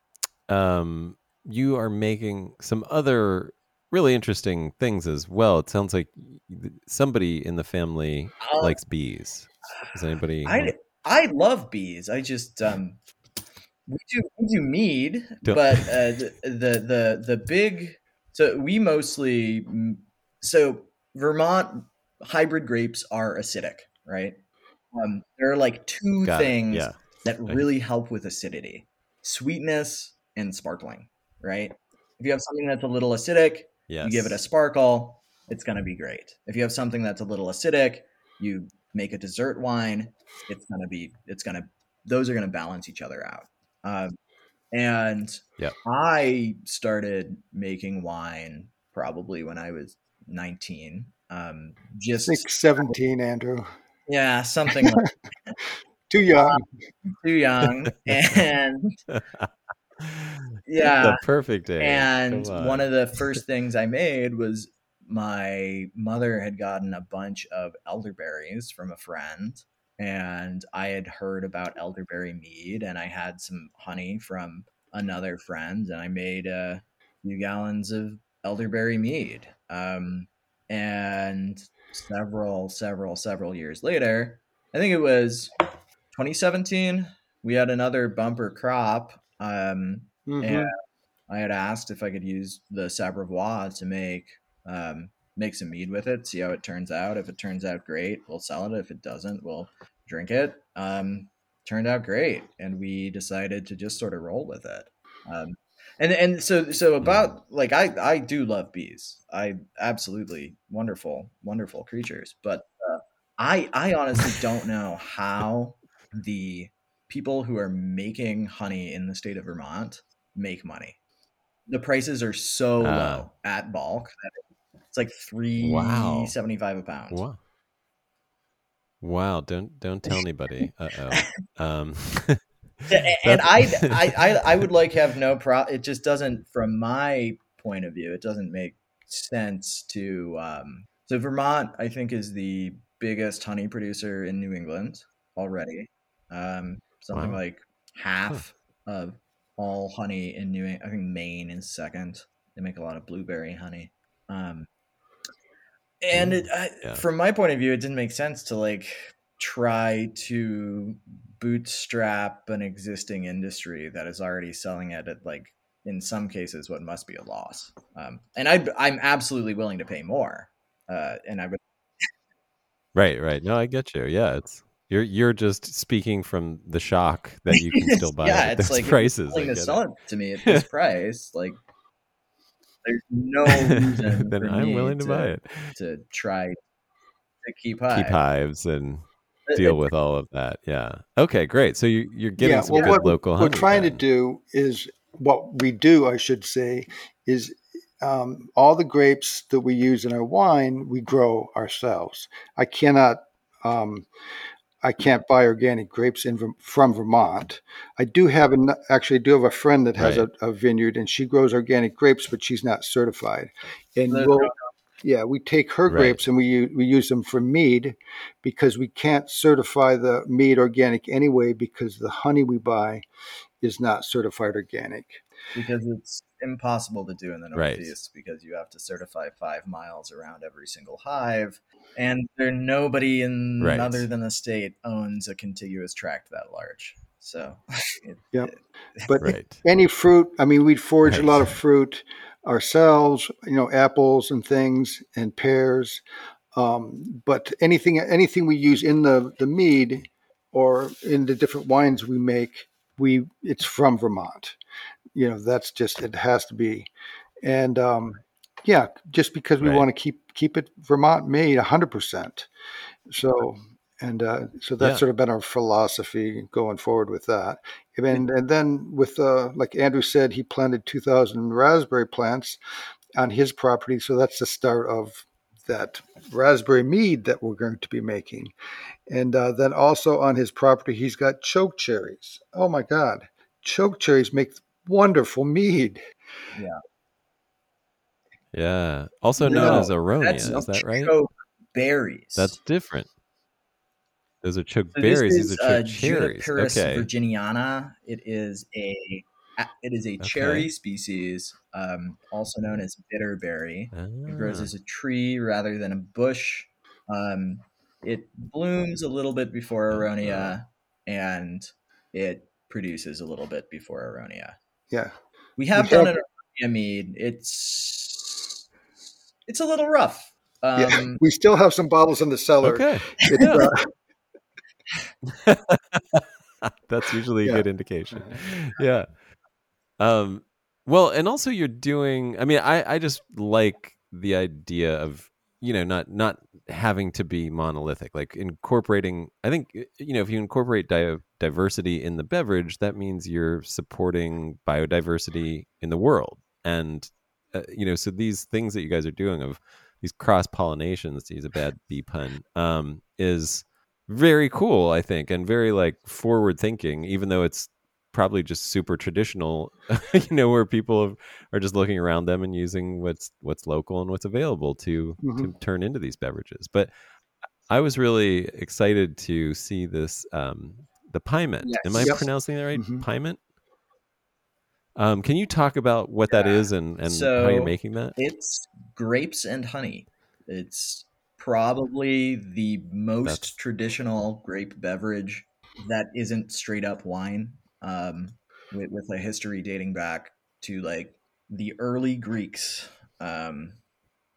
um, you are making some other really interesting things as well. It sounds like somebody in the family Uh, likes bees. Is anybody? i i love bees i just um we do we do mead Don't- but uh the, the the the big so we mostly so vermont hybrid grapes are acidic right um there are like two Got things Yeah. that really help with acidity sweetness and sparkling right if you have something that's a little acidic Yes. you give it a sparkle it's going to be great if you have something that's a little acidic you make a dessert wine it's going to be it's going to those are going to balance each other out um, and Yep. i started making wine probably when i was 19 um, just Six, 17, Andrew. yeah something like Too young. too young and yeah the perfect age. and Come one of the first things I made was my mother had gotten a bunch of elderberries from a friend, and I had heard about elderberry mead, and I had some honey from another friend, and I made a few gallons of elderberry mead. Um, and several, several, several years later, I think it was 2017, we had another bumper crop. Um, Mhm. and I had asked if I could use the Sabrevois to make um, make some mead with it, see how it turns out. If it turns out great, we'll sell it. If it doesn't, we'll drink it. Um, turned out great, and we decided to just sort of roll with it. Um, and and so so about like I I do love bees. I absolutely wonderful wonderful creatures, but uh, I I honestly don't know how the people who are making honey in the state of Vermont make money. The prices are so Ah. low at bulk that it's like three Wow. seventy five a pound. Wow. Wow! Don't don't tell anybody. Uh oh. Um, and I, I I would like have no problem. It just doesn't, from my point of view, it doesn't make sense to. Um, so Vermont, I think, is the biggest honey producer in New England already. Um, something Wow. like half of all honey in New. England. I think Maine is second. They make a lot of blueberry honey. Um, and it, I, Yeah. from my point of view, it didn't make sense to like try to bootstrap an existing industry that is already selling it at like in some cases what must be a loss. Um, and I, I'm absolutely willing to pay more. Uh, and I would right, right. No, I get you. Yeah, it's you're you're just speaking from the shock that you can still buy yeah, it it's like prices. To sell it. to me at this price. Like, there's no reason then for I'm me willing to, buy it. to try to keep. Keep hives and deal with all of that. Yeah. Okay, great. So you you're getting yeah, some well, good what local we're honey. trying to do is what we do, I should say, is um, all the grapes that we use in our wine, we grow ourselves. I cannot, um, I can't buy organic grapes in from Vermont. I do have an actually do have a friend that has Right. a, a vineyard, and she grows organic grapes, but she's not certified. And No, we'll, no, Yeah, we take her Right. grapes and we we use them for mead because we can't certify the mead organic anyway because the honey we buy is not certified organic. because it's impossible to do in the Right. Northeast because you have to certify five miles around every single hive, and there nobody in Right. other than the state owns a contiguous tract that large. So, it, Yep. it- But Right. any fruit, I mean, we'd forage a lot of fruit ourselves, you know, apples and things and pears. Um, but anything anything we use in the, the mead or in the different wines we make, we it's from Vermont. You know, that's just it has to be. And um, yeah, just because we Right. want to keep keep it Vermont made hundred percent. So and uh, so that's Yeah. sort of been our philosophy going forward with that. And and then with uh, like Andrew said, he planted two thousand raspberry plants on his property. So that's the start of that raspberry mead that we're going to be making. And uh, then also on his property, he's got choke cherries. Oh my God, choke cherries make wonderful mead. Yeah. Yeah. Also known No, as aronia, that's is that right? choke berries. That's different. Those are choke So this berries. These is, are choke uh, cherries. Juniperus Okay. virginiana. It is a it is a cherry species, um, also known as bitterberry. It grows Ah, as a tree rather than a bush. Um, it blooms a little bit before aronia, and it produces a little bit before aronia. Yeah. We have We done have- an aronia mead. It's it's a little rough. Um, yeah. We still have some bottles in the cellar. okay. It's, uh, That's usually a Yeah. good indication. Yeah. Um well, and also you're doing I mean, I I just like the idea of, you know, not not having to be monolithic, like incorporating I think you know, if you incorporate di- diversity in the beverage, that means you're supporting biodiversity in the world. And uh, you know, so these things that you guys are doing of these cross pollinations, to use a bad bee pun, um, is very cool, I think, and very like forward thinking, even though it's probably just super traditional, you know, where people have, are just looking around them and using what's what's local and what's available to to Mhm. turn into these beverages. But I was really excited to see this um the piment. Yes. Am I Yep. pronouncing that right? Mhm. Piment? Um, can you talk about what that Yeah. is and, and how you're making that? It's grapes and honey. It's probably the most That's- traditional grape beverage that isn't straight up wine, um, with, with a history dating back to like the early Greeks, um,